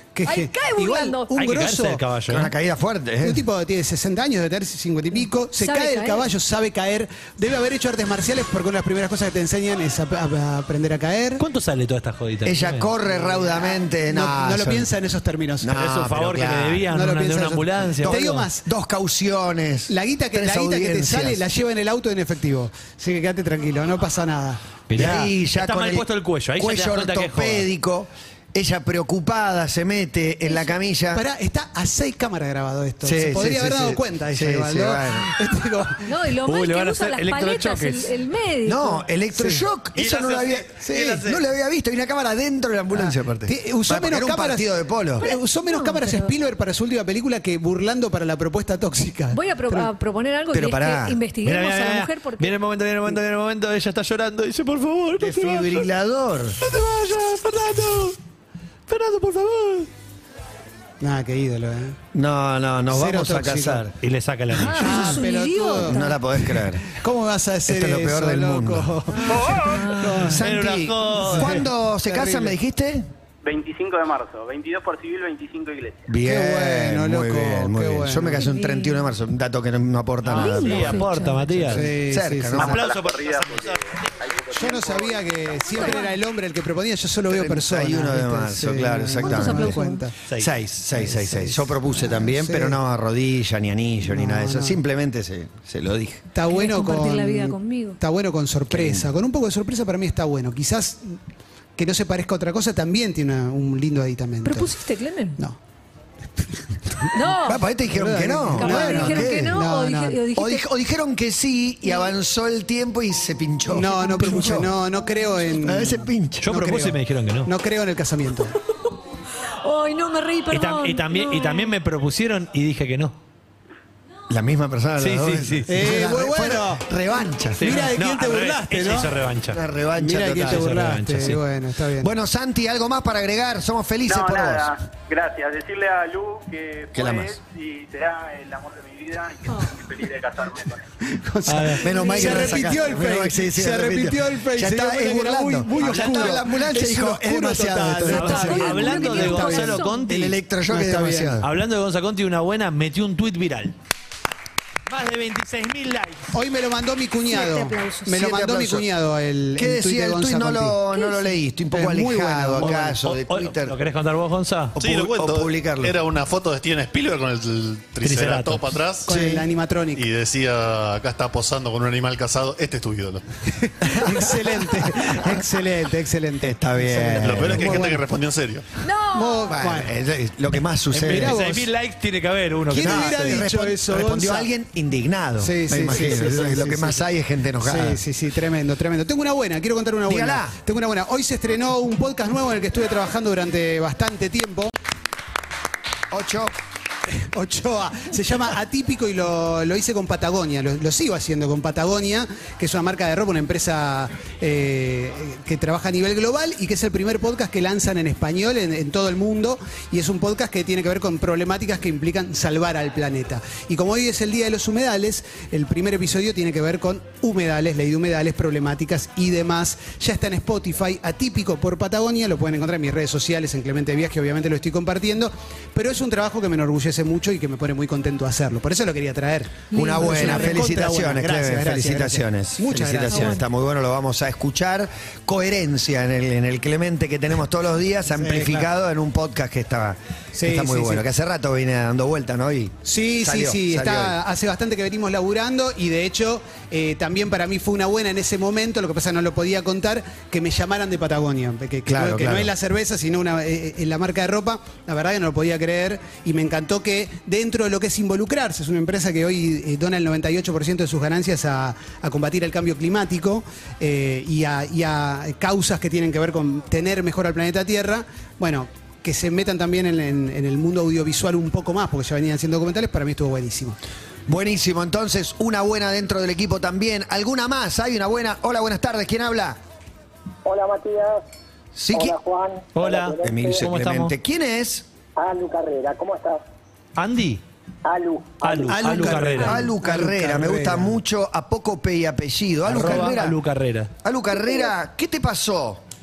Que- Ay, cae Igual, burlando. un Hay que caerse grosso. del caballo. Con ¿eh? una caída fuerte, ¿eh? Un tipo que tiene 60 años, de tener 50 y pico, se Sabe cae del caer. caballo, sabe caer, debe haber hecho artes marciales porque una de las primeras cosas que te enseñan es a- a- a aprender a caer. ¿Cuánto sale toda esta jodita? Ella Dime. corre raudamente. No, No, no lo son- piensa en esos términos. No, Pero es un Ah, favor pero que le claro. debían No lo una- de piensa una eso. ambulancia. Te boludo. digo más. Dos cauciones. La guita, que, tres la guita que te audiencias. sale la lleva en el auto en efectivo. Así que quédate tranquilo, no pasa nada. Mirá, Y ahí ya está con mal puesto el cuello. Ahí ya te cuello das cuenta que es joda. ortopédico. Ella preocupada se mete en la camilla. Pará, está a seis cámaras grabado esto. Ah. Sí, Se sí, podría sí, haber sí. dado cuenta ella Sí, igual, sí, ¿no? bueno. Este, como- No, y lo Uh, mal le que van a usa hacer las paletas, el, electrochoques. el médico. No, electroshock. Y Eso él no hace lo había, así, él sí, hace- no lo había visto. Hay una cámara dentro de la ambulancia, aparte. Te- usó Para- porque menos era un cámaras. partido de polo. Eh, Usó menos No, cámaras pero- Spielberg para su última película que burlando para la propuesta tóxica. Voy a, pro- a proponer algo pero y es pará. que investiguemos Mirá, mirá, a la mirá. mujer porque Viene el momento, viene el momento, viene el momento. Ella está llorando. Dice, por favor, no te vayas. Defibrilador. No te vayas, Fernando. Fernando, por favor. Nada, qué ídolo, ¿eh? No, no, nos Cero vamos tóxico. a casar. Y le saca la anillo. Ah, sos un pelotudo. idiota. No la podés creer. ¿Cómo vas a hacer Esto es lo peor eso, del loco? mundo. Era Santi, una joda. ¿cuándo se Terrible. casan, me dijiste? 25 de marzo, 22 por civil, 25 iglesia. Bien, bueno, muy loco, bien, muy qué bien. Yo bueno. me casé un Qué 31 de marzo, un dato que no, no aporta Ah, nada. sí. Sí, aporta, Matías. Sí, Cerca, sí, sí, ¿no? sí. Aplauso por Corrida, porque hay poco Yo no tiempo. sabía que siempre era el hombre el que proponía, yo solo veo personas. 31 de ¿viste? marzo, claro, exactamente. ¿Cuántos me doy aplausos? cuenta. Seis. 6, 6, 6, 6. Yo seis. propuse también, sí. pero no a rodilla, ni anillo, ni No, nada de eso. no. Simplemente se, se lo dije. Está bueno compartir con. la vida conmigo? Está bueno con sorpresa. Con un poco de sorpresa para mí está bueno. Quizás que no se parezca a otra cosa también tiene una- un lindo aditamento. ¿Propusiste, Clemen? No. No. Papá, pues, ahí te dijeron que no. Capaz Bueno, dijeron ¿qué? que no, No, o, dije- no. o dijiste O, dij- o dijeron que sí y avanzó el tiempo y se pinchó. No, no propuse, no, no creo en. A veces pincho. Yo no propuse y creo. me dijeron que no. No creo en el casamiento. Ay, no, me reí, Y, tam- perdón. y también, No. y también me propusieron y dije que no. La misma persona. las Sí, dos sí, veces. sí, sí. Eh, Fue- muy bueno. fue Revancha. Sí, Mira de no, quién te al revés, burlaste, ella ¿no? hizo revancha. Una revancha Mira de quién te total. burlaste. burlaste. revancha, sí. Bueno, está bien. Bueno, Santi, algo más para agregar. Somos felices No, por nada, vos. gracias. Decirle a Lu que, Que la puedes amás. y será el amor de mi vida y que estoy feliz de casarme con él. A ver. Menos mal que Se no la sacaste. repitió el Menos mal fake, que sí, sí, se repitió el fake, Ya se dio estaba cuenta es que era burlando. muy- muy Ya estaba oscuro. en la ambulancia y Es dijo, es oscuro demasiado. total. esto, esto Está es- bien. Hablando de Está bien. Gonzalo Conti. El electroshock No es está bien. demasiado. Hablando de Gonzalo Conti, una buena metió un tuit viral. Más de 26.000 likes. Hoy me lo mandó mi cuñado. Siete aplausos. Me lo Siete mandó mi aplausos. cuñado el ¿Qué el tuit decía de el tuit? Gonza No lo, Conti. no lo leíste, un poco Es muy alejado bueno. acaso de O- o- Twitter. ¿Lo querés contar vos, Gonza? O Sí, lo pu- o cuento. publicarlo. Era una foto de Steven Spielberg con el triceratops Triceratops. para atrás. Con el animatronic. Y decía, acá está posando con un animal casado, este es tu ídolo. excelente, excelente, excelente. Está bien. Excelente. Lo peor es que hay Muy gente que bueno. respondió en serio. No. Muy Bueno, bueno. es- es lo que más sucede. Mirá vos. 26.000 likes tiene que haber uno. que ¿Quién no- Ah, hubiera sí. dicho Respon- eso, Respondió Gonza? alguien indignado. Sí, me sí, sí, imagino. sí, sí, Es lo que sí, más sí. hay es gente enojada. Sí, sí, sí, tremendo, tremendo. Tengo una buena, quiero contar una buena. Dígala. Tengo una buena. Hoy se estrenó un podcast nuevo en el que estuve trabajando durante bastante tiempo. Ocho. Ochoa. Se llama Atípico y lo, lo hice con Patagonia. Lo, lo sigo haciendo con Patagonia, que es una marca de ropa, una empresa eh, que trabaja a nivel global y que es el primer podcast que lanzan en español en, en todo el mundo. Y es un podcast que tiene que ver con problemáticas que implican salvar al planeta. Y como hoy es el Día de los Humedales, el primer episodio tiene que ver con humedales, ley de humedales, problemáticas y demás. Ya está en Spotify, Atípico por Patagonia. Lo pueden encontrar en mis redes sociales, en Clemente Viaje, obviamente lo estoy compartiendo. Pero es un trabajo que me enorgullece mucho y que me pone muy contento hacerlo. Por eso lo quería traer. Una Es buena, Ah, recontra buena. felicitaciones, Gracias, Clemen, gracias, felicitaciones. gracias. Muchas felicitaciones, gracias. está muy bueno, lo vamos a escuchar. Coherencia en el, en el Clemente que tenemos todos los días, amplificado en un podcast que está, que Sí, está muy sí, bueno, sí. que hace rato viene dando vuelta, ¿no? Y Sí, salió, sí, sí, salió está, hoy. hace bastante que venimos laburando y de hecho eh, también para mí fue una buena en ese momento, lo que pasa es que no lo podía contar, que me llamaran de Patagonia, que, que Claro, no, que claro. no es la cerveza, sino una, eh, eh, la marca de ropa, la verdad que no lo podía creer y me encantó creo que dentro de lo que es involucrarse, es una empresa que hoy eh, dona el 98% de sus ganancias a, a combatir el cambio climático eh, y, a, y a causas que tienen que ver con tener mejor al planeta Tierra, bueno, que se metan también en, en- en el mundo audiovisual un poco más, porque ya venían haciendo documentales, para mí estuvo buenísimo. Buenísimo, entonces una buena dentro del equipo también. ¿Alguna más? Hay una buena. Hola, buenas tardes. ¿Quién habla? Hola Matías. Sí, Hola ¿quién? Juan. Hola. Clemente. Emilce ¿Cómo estamos? Clemente. ¿Quién es? Alu Carrera, ¿cómo estás? Andy. Alu. Alu. Alu, Carrera. Alu Carrera, me gusta mucho apócope y apellido. Alu Arroba Carrera. Alu Carrera. Alu Carrera, ¿qué te pasó?